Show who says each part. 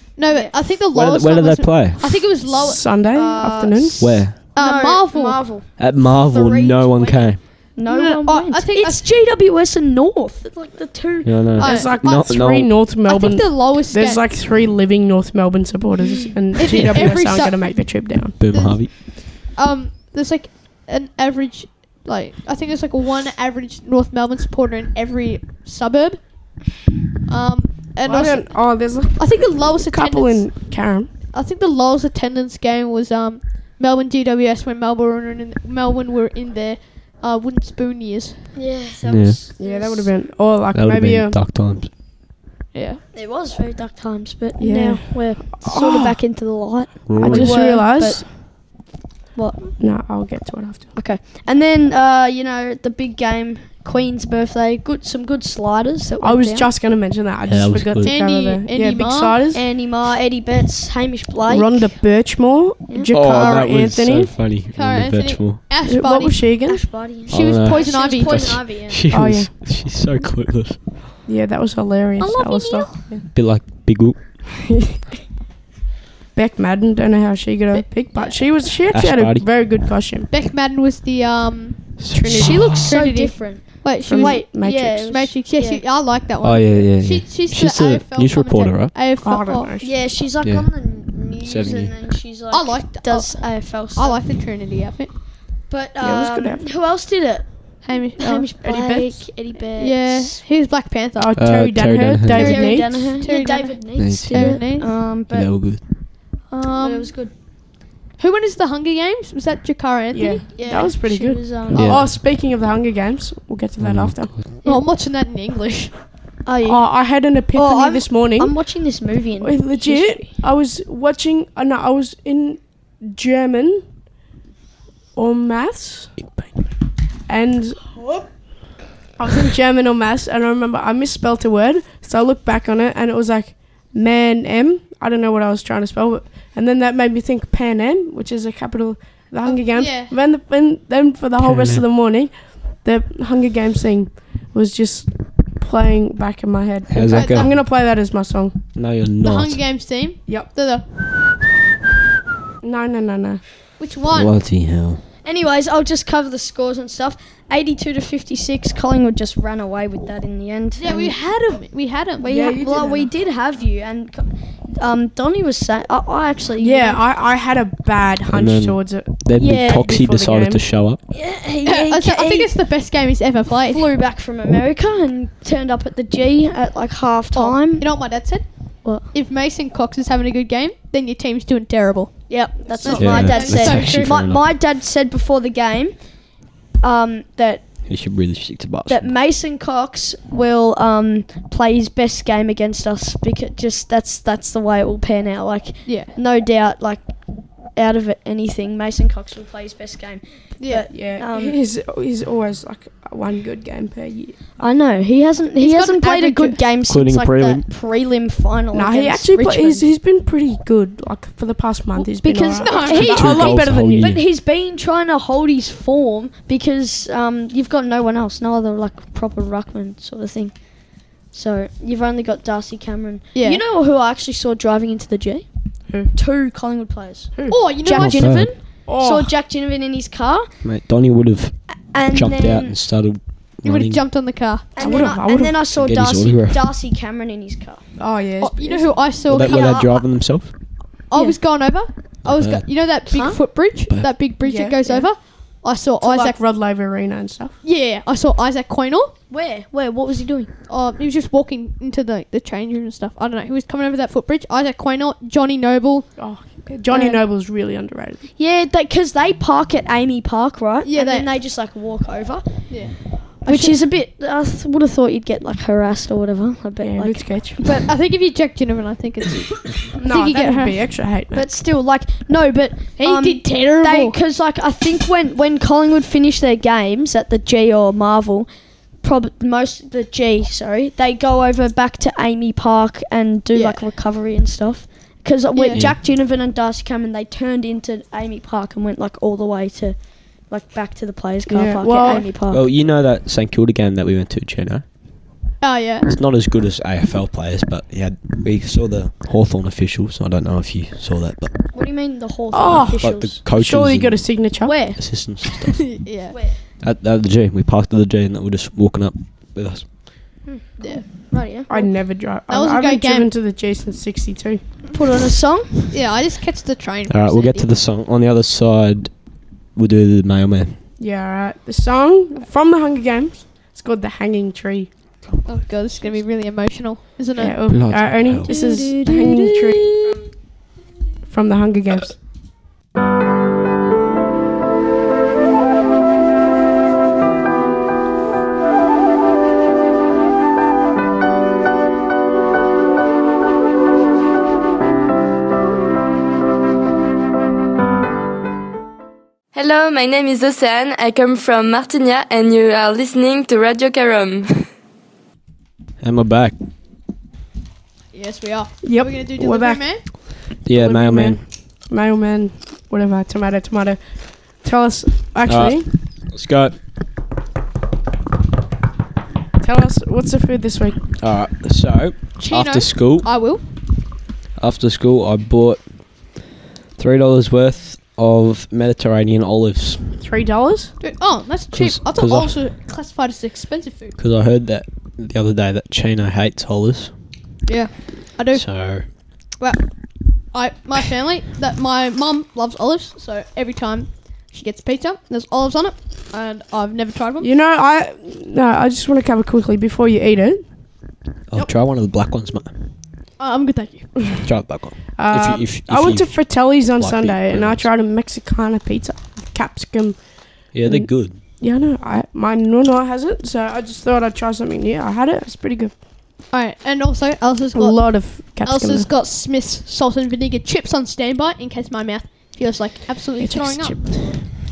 Speaker 1: No, but I think the
Speaker 2: Where, did-
Speaker 1: lowest.
Speaker 2: where did
Speaker 1: one
Speaker 2: they
Speaker 1: was-
Speaker 2: play?
Speaker 1: I think it was lower.
Speaker 3: Sunday afternoon.
Speaker 2: Where?
Speaker 1: Uh,
Speaker 4: No,
Speaker 1: Marvel.
Speaker 4: Marvel.
Speaker 2: At Marvel,
Speaker 4: Three
Speaker 2: no one
Speaker 4: twenty.
Speaker 2: came.
Speaker 4: No,
Speaker 1: No,
Speaker 4: one
Speaker 1: I-
Speaker 4: went.
Speaker 1: I think-
Speaker 4: it's GWS and North. It's like the two.
Speaker 2: Yeah, I know.
Speaker 1: Oh,
Speaker 3: There's like
Speaker 2: No-
Speaker 3: three
Speaker 2: no-
Speaker 3: North
Speaker 1: I think
Speaker 3: Melbourne.
Speaker 1: the lowest.
Speaker 3: There's
Speaker 1: game-
Speaker 3: like three living North Melbourne supporters, and
Speaker 1: If- if
Speaker 3: GWS
Speaker 1: every
Speaker 3: aren't
Speaker 1: Sun-
Speaker 3: going to make the trip down.
Speaker 2: Boom
Speaker 1: there's-
Speaker 2: Harvey.
Speaker 1: um. There's like an average. Like I think there's like one average North Melbourne supporter in every suburb. Um. And
Speaker 3: I
Speaker 1: also,
Speaker 3: don't- oh, there's like
Speaker 1: I think the lowest
Speaker 3: a couple
Speaker 1: attendance.
Speaker 3: in Caram.
Speaker 1: I think the lowest attendance game was um Melbourne GWS when Melbourne were in, Melbourne were in their uh, wooden spoon years.
Speaker 4: Yeah,
Speaker 2: that Yeah. was-
Speaker 3: Yeah, that would have been. Or like
Speaker 2: That would have
Speaker 3: maybe
Speaker 2: been
Speaker 3: a.
Speaker 2: dark times.
Speaker 1: Yeah.
Speaker 4: It was very dark times, but
Speaker 3: Yeah.
Speaker 4: now we're sort of back into the light.
Speaker 3: I
Speaker 2: Rory.
Speaker 3: just
Speaker 4: were,
Speaker 3: realised
Speaker 4: What?
Speaker 3: No, I'll get to it after.
Speaker 4: Okay. And then uh, you know the big game, Queen's birthday. Good, some good sliders. That
Speaker 3: I
Speaker 4: went
Speaker 3: was
Speaker 4: down.
Speaker 3: just going to mention that. I
Speaker 2: Yeah,
Speaker 3: just
Speaker 2: that was
Speaker 3: forgot
Speaker 2: good.
Speaker 3: to cover
Speaker 1: Andy-
Speaker 3: there.
Speaker 1: Andy
Speaker 3: yeah, big
Speaker 1: Ma
Speaker 3: siders.
Speaker 4: Andy Marr, Eddie Betts, Hamish Blake.
Speaker 3: Rhonda Birchmore,
Speaker 4: Yeah.
Speaker 3: Jakara Anthony.
Speaker 2: Oh, so funny.
Speaker 1: Cara
Speaker 2: Rhonda
Speaker 1: Anthony.
Speaker 2: Birchmore.
Speaker 1: Ash
Speaker 3: Who- what
Speaker 1: Barty.
Speaker 3: was she again?
Speaker 4: Ash Barty.
Speaker 2: Oh,
Speaker 1: She was
Speaker 2: no.
Speaker 1: poison
Speaker 4: She was
Speaker 1: ivy.
Speaker 4: Poison Ivy. Yeah.
Speaker 2: She
Speaker 3: Oh,
Speaker 2: was, she's so clueless.
Speaker 3: Yeah, that was hilarious.
Speaker 4: I love
Speaker 3: that was
Speaker 4: you, Neil.
Speaker 3: stuff. Yeah.
Speaker 2: Bit like Big Whoop.
Speaker 3: Beck Madden, don't know how she got a pick, but she was she actually
Speaker 2: Ash
Speaker 3: had a
Speaker 2: Barty.
Speaker 3: very good costume.
Speaker 1: Beck Madden was the um.
Speaker 2: Trinity.
Speaker 4: She looks so
Speaker 1: Trinity.
Speaker 4: different.
Speaker 1: Wait, she
Speaker 3: From
Speaker 1: was
Speaker 4: Wait,
Speaker 3: Matrix.
Speaker 4: yeah, it was-
Speaker 1: Matrix. Yeah, She, I like that one.
Speaker 2: Oh yeah, yeah. yeah.
Speaker 1: She, she's,
Speaker 2: She's
Speaker 1: the
Speaker 2: a
Speaker 1: AFL
Speaker 2: news reporter,
Speaker 1: commentator.
Speaker 4: Oh,
Speaker 3: I
Speaker 1: AFL.
Speaker 3: don't know.
Speaker 4: Yeah, she's like
Speaker 2: Yeah.
Speaker 4: on the news
Speaker 2: Seven
Speaker 4: and
Speaker 2: year.
Speaker 4: then she's like.
Speaker 1: I liked- I-
Speaker 4: Does AFL stuff.
Speaker 1: I like the Trinity outfit.
Speaker 4: But um,
Speaker 3: Yeah, it was good outfit.
Speaker 4: who else did it?
Speaker 1: Hamish. oh.
Speaker 4: Hamish
Speaker 3: Eddie
Speaker 4: Blake,
Speaker 3: Betts.
Speaker 4: Eddie
Speaker 1: Yeah,
Speaker 4: Betts.
Speaker 1: he was Black Panther.
Speaker 3: Oh,
Speaker 2: Uh,
Speaker 3: Terry
Speaker 2: Terry
Speaker 3: Danaher,
Speaker 2: Danaher.
Speaker 3: David
Speaker 4: Terry
Speaker 3: Neitz.
Speaker 4: Danaher.
Speaker 1: Terry
Speaker 4: Yeah, David
Speaker 2: Neitz,
Speaker 4: Neitz. did
Speaker 2: yeah.
Speaker 4: it.
Speaker 1: David Neitz.
Speaker 4: Um,
Speaker 2: Yeah,
Speaker 4: but,
Speaker 2: they were good.
Speaker 4: but
Speaker 1: Um,
Speaker 4: it Uh, was good.
Speaker 1: who went into the Hunger Games? Was that Jakara
Speaker 3: Yeah,
Speaker 1: Anthony?
Speaker 4: Yeah,
Speaker 3: that was pretty
Speaker 4: she
Speaker 3: good.
Speaker 4: Was, um,
Speaker 2: Yeah.
Speaker 3: Oh, speaking of the Hunger Games, we'll get to that
Speaker 2: Oh,
Speaker 3: after.
Speaker 2: God.
Speaker 1: Oh, I'm watching that in English.
Speaker 4: Oh, yeah.
Speaker 3: Oh, I had an epiphany
Speaker 4: Oh, I'm-
Speaker 3: this morning.
Speaker 4: I'm watching this movie. In
Speaker 3: Wait, legit?
Speaker 4: history.
Speaker 3: I was watching. Uh, no, I was in German or maths, and I was in German or maths, and I remember I misspelled a word, so I looked back on it, and it was like man m. I don't know what I was trying to spell, but, and then that made me think pan m, which is a capital. The Hunger Games.
Speaker 1: yeah.
Speaker 3: Then, the, then, then for the whole
Speaker 2: Pan
Speaker 3: rest of
Speaker 2: Am.
Speaker 3: the morning, the Hunger Games thing was just playing back in my head.
Speaker 2: How's that
Speaker 1: go?
Speaker 3: I'm gonna play that as my song.
Speaker 2: No, you're
Speaker 1: The
Speaker 2: not.
Speaker 1: Hunger Games team.
Speaker 3: Yep.
Speaker 1: They're the
Speaker 3: No, no, no, no.
Speaker 1: which one?
Speaker 2: Bloody hell.
Speaker 4: Anyways, I'll just cover the scores and stuff. 82 to 56. Collingwood just ran away with that in the end.
Speaker 1: Yeah, we
Speaker 4: And
Speaker 1: had him. We had him.
Speaker 4: we
Speaker 3: Yeah,
Speaker 4: ha-
Speaker 3: you did
Speaker 4: well,
Speaker 3: have
Speaker 4: we
Speaker 3: him.
Speaker 4: did have you, and co- um, Donnie was saying, I, I actually,
Speaker 3: Yeah, I, I had a bad hunch
Speaker 2: then-
Speaker 3: towards it.
Speaker 2: Then
Speaker 4: Yeah,
Speaker 2: Big Toxie
Speaker 3: before the
Speaker 2: decided
Speaker 3: game.
Speaker 2: to show up.
Speaker 4: yeah, he,
Speaker 1: Yeah,
Speaker 4: he
Speaker 1: I,
Speaker 4: ca-
Speaker 1: I think
Speaker 4: he
Speaker 1: it's the best game he's ever played.
Speaker 4: flew back from America and turned up at the G at like half
Speaker 1: Oh,
Speaker 4: time.
Speaker 1: You know what my dad said?
Speaker 4: What?
Speaker 1: If Mason Cox is having a good game, then your team's doing terrible.
Speaker 4: Yep, that's
Speaker 1: Yeah,
Speaker 4: what my dad
Speaker 1: that's
Speaker 4: said.
Speaker 1: actually
Speaker 4: my,
Speaker 2: fair enough.
Speaker 4: my dad said before the game um, that
Speaker 2: He should really stick to
Speaker 4: that
Speaker 2: basketball.
Speaker 4: Mason Cox will um, play his best game against us because just that's that's the way it will pan out. Like
Speaker 1: Yeah.
Speaker 4: no doubt, like out of it, anything, Mason Cox will play his best game.
Speaker 1: Yeah.
Speaker 4: But
Speaker 3: Yeah,
Speaker 4: Um,
Speaker 3: he's he's always like one good game per year.
Speaker 4: I know he hasn't he
Speaker 1: He's got
Speaker 4: hasn't
Speaker 1: an
Speaker 4: played a
Speaker 1: average
Speaker 4: good
Speaker 1: of-
Speaker 4: game
Speaker 2: Including
Speaker 4: since like
Speaker 2: prelim.
Speaker 4: that prelim final.
Speaker 3: No, he
Speaker 4: against
Speaker 3: actually pla- he's,
Speaker 4: Richmond.
Speaker 3: he's been pretty good. Like for the past month, he's been
Speaker 4: Because-
Speaker 3: alright.
Speaker 4: no, he-
Speaker 3: But a
Speaker 4: Two
Speaker 3: lot
Speaker 2: goals
Speaker 3: better
Speaker 2: the
Speaker 3: than
Speaker 2: whole
Speaker 3: you.
Speaker 2: year.
Speaker 4: But he's been trying to hold his form because um, you've got no one else, no other like proper ruckman sort of thing. So you've only got Darcy Cameron.
Speaker 1: Yeah.
Speaker 4: You know who I actually saw driving into the G?
Speaker 3: Who?
Speaker 4: Two Collingwood players.
Speaker 1: Oh, you know
Speaker 4: Jack
Speaker 1: what?
Speaker 2: Not
Speaker 4: Ginnivan.
Speaker 2: bad.
Speaker 4: Saw
Speaker 3: Oh,
Speaker 4: Jack Ginnivan in his car,
Speaker 2: Mate, Donnie would have
Speaker 4: and
Speaker 2: jumped
Speaker 4: then
Speaker 2: out and started
Speaker 1: You would have
Speaker 2: running.
Speaker 1: jumped on the car.
Speaker 3: I
Speaker 4: and, then
Speaker 3: would've-
Speaker 4: I,
Speaker 3: I
Speaker 4: and
Speaker 3: would've-
Speaker 4: then I saw
Speaker 2: Get his
Speaker 4: Darcy
Speaker 2: autograph.
Speaker 4: Darcy Cameron in his car.
Speaker 3: oh yeah.
Speaker 1: Oh, you know who I saw?
Speaker 2: Were they,
Speaker 1: come-
Speaker 2: were
Speaker 4: Yeah,
Speaker 2: they driving themselves?
Speaker 1: I
Speaker 4: Yeah.
Speaker 1: was going over. I was,
Speaker 2: Bad.
Speaker 1: go- you know, that big
Speaker 4: Huh?
Speaker 1: footbridge,
Speaker 2: Bad.
Speaker 1: that big bridge
Speaker 3: Yeah,
Speaker 1: that goes
Speaker 3: yeah.
Speaker 1: over. I saw
Speaker 3: Isaac
Speaker 1: Isaac.
Speaker 3: like Rod Laver Arena and stuff.
Speaker 1: yeah, I saw Isaac Quaynor.
Speaker 4: Where? Where? What was he doing?
Speaker 1: Um, he was just walking into the the change room and stuff. I don't know. He was coming over that footbridge. Isaac Quaynor, Johnny Noble.
Speaker 3: Oh, Johnny
Speaker 1: Um,
Speaker 3: Noble's really underrated.
Speaker 4: Yeah, because they park at Amy Park, right?
Speaker 1: Yeah,
Speaker 4: and
Speaker 1: they-
Speaker 4: then they just like walk over,
Speaker 1: Yeah.
Speaker 4: which is a bit. I th- would have thought you'd get like harassed or whatever. I bet.
Speaker 3: Yeah,
Speaker 4: like,
Speaker 3: good sketch.
Speaker 1: But I think if you Jack Ginnivan, I think it's
Speaker 3: No,
Speaker 1: you get
Speaker 3: that
Speaker 1: her-
Speaker 3: would be extra hate. mate.
Speaker 4: But still, like no, but
Speaker 1: He did terrible.
Speaker 4: Because like I think when when Collingwood finished their games at the G or Marvel, probably most the G, sorry, they go over back to Amy Park and do
Speaker 1: Yeah.
Speaker 4: like recovery and stuff. Because
Speaker 1: Yeah.
Speaker 4: when
Speaker 1: Yeah.
Speaker 4: Jack Ginnivan and Darcy Cameron, they turned into Amy Park and went like all the way to like back to the players' car
Speaker 3: Yeah,
Speaker 4: park
Speaker 3: well-
Speaker 4: at Amy Park.
Speaker 2: Well, you know that St Kilda game that we went to, Chino?
Speaker 1: oh yeah.
Speaker 2: It's not as good as AFL players, but yeah, we saw the Hawthorn officials. I don't know if you saw that, but
Speaker 4: what do you mean the Hawthorn
Speaker 3: Oh.
Speaker 2: like the
Speaker 4: officials?
Speaker 2: coaches,
Speaker 3: surely you
Speaker 2: and
Speaker 3: got a signature.
Speaker 4: Where?
Speaker 2: assistants and stuff.
Speaker 1: yeah.
Speaker 4: Where?
Speaker 2: at, at the G, we parked at the G, and they were just walking up with us.
Speaker 1: Yeah.
Speaker 4: Right, yeah.
Speaker 3: I never drive. I,
Speaker 1: was a
Speaker 3: I haven't
Speaker 1: great game.
Speaker 3: driven to the G since '62.
Speaker 4: Put on a song.
Speaker 1: Yeah. I just catch the train.
Speaker 2: All right, we'll get to the song. On the other side, we'll do the mailman.
Speaker 3: Yeah, alright. The song from the Hunger Games. It's called "The Hanging Tree."
Speaker 1: Oh god, this is gonna be really emotional, isn't it?
Speaker 3: Yeah, well,
Speaker 2: Bloody
Speaker 3: uh, only-
Speaker 2: hell.
Speaker 3: this is the Hanging Tree from the Hunger Games.
Speaker 5: Hello, my name is Oceane. I come from Martinia, and you are listening to Radio Carom.
Speaker 2: And we're back.
Speaker 1: Yes, we are.
Speaker 3: Yep.
Speaker 1: We're gonna do
Speaker 3: We're
Speaker 1: delivery
Speaker 3: back.
Speaker 1: man.
Speaker 2: Yeah,
Speaker 3: Delivery
Speaker 2: mailman.
Speaker 3: man. Mailman, whatever, tomato, tomato. Tell us, actually,
Speaker 2: Let's go. Uh,
Speaker 3: tell us what's the food this week?
Speaker 2: All right. So
Speaker 1: Chino.
Speaker 2: after school,
Speaker 1: I will.
Speaker 2: after school, I bought three dollars worth of Mediterranean olives
Speaker 3: Three dollars?
Speaker 1: Dude, oh, that's cheap.
Speaker 2: 'Cause-
Speaker 1: I
Speaker 2: 'cause
Speaker 1: thought
Speaker 2: I-
Speaker 1: also classified as expensive food.
Speaker 2: because I heard that the other day that Chino hates olives.
Speaker 1: Yeah, I do.
Speaker 2: So
Speaker 1: Well, I my family that my mum loves olives, so every time she gets pizza, there's olives on it, and I've never tried one.
Speaker 3: You know, I no, I just want to cover quickly before you eat it.
Speaker 2: I'll try one of the black ones, mate.
Speaker 1: I- Uh, I'm good, thank you.
Speaker 2: Try the black one.
Speaker 3: Um,
Speaker 2: if- if
Speaker 3: I went
Speaker 2: you
Speaker 3: to Fratelli's
Speaker 2: like
Speaker 3: on
Speaker 2: the
Speaker 3: Sunday and I
Speaker 2: ingredients.
Speaker 3: tried a Mexicana pizza, capsicum.
Speaker 2: Yeah, they're
Speaker 3: Mm.
Speaker 2: good.
Speaker 3: Yeah, no, I my nonna has it, so I just thought I'd try something new. I had it; it's pretty good.
Speaker 1: All right, and also Elsa's
Speaker 3: A
Speaker 1: got
Speaker 3: lot of capsicum.
Speaker 1: Elsa's got Smith's salt and vinegar chips on standby in case my mouth feels like absolutely
Speaker 3: It's
Speaker 1: throwing up.
Speaker 3: chip.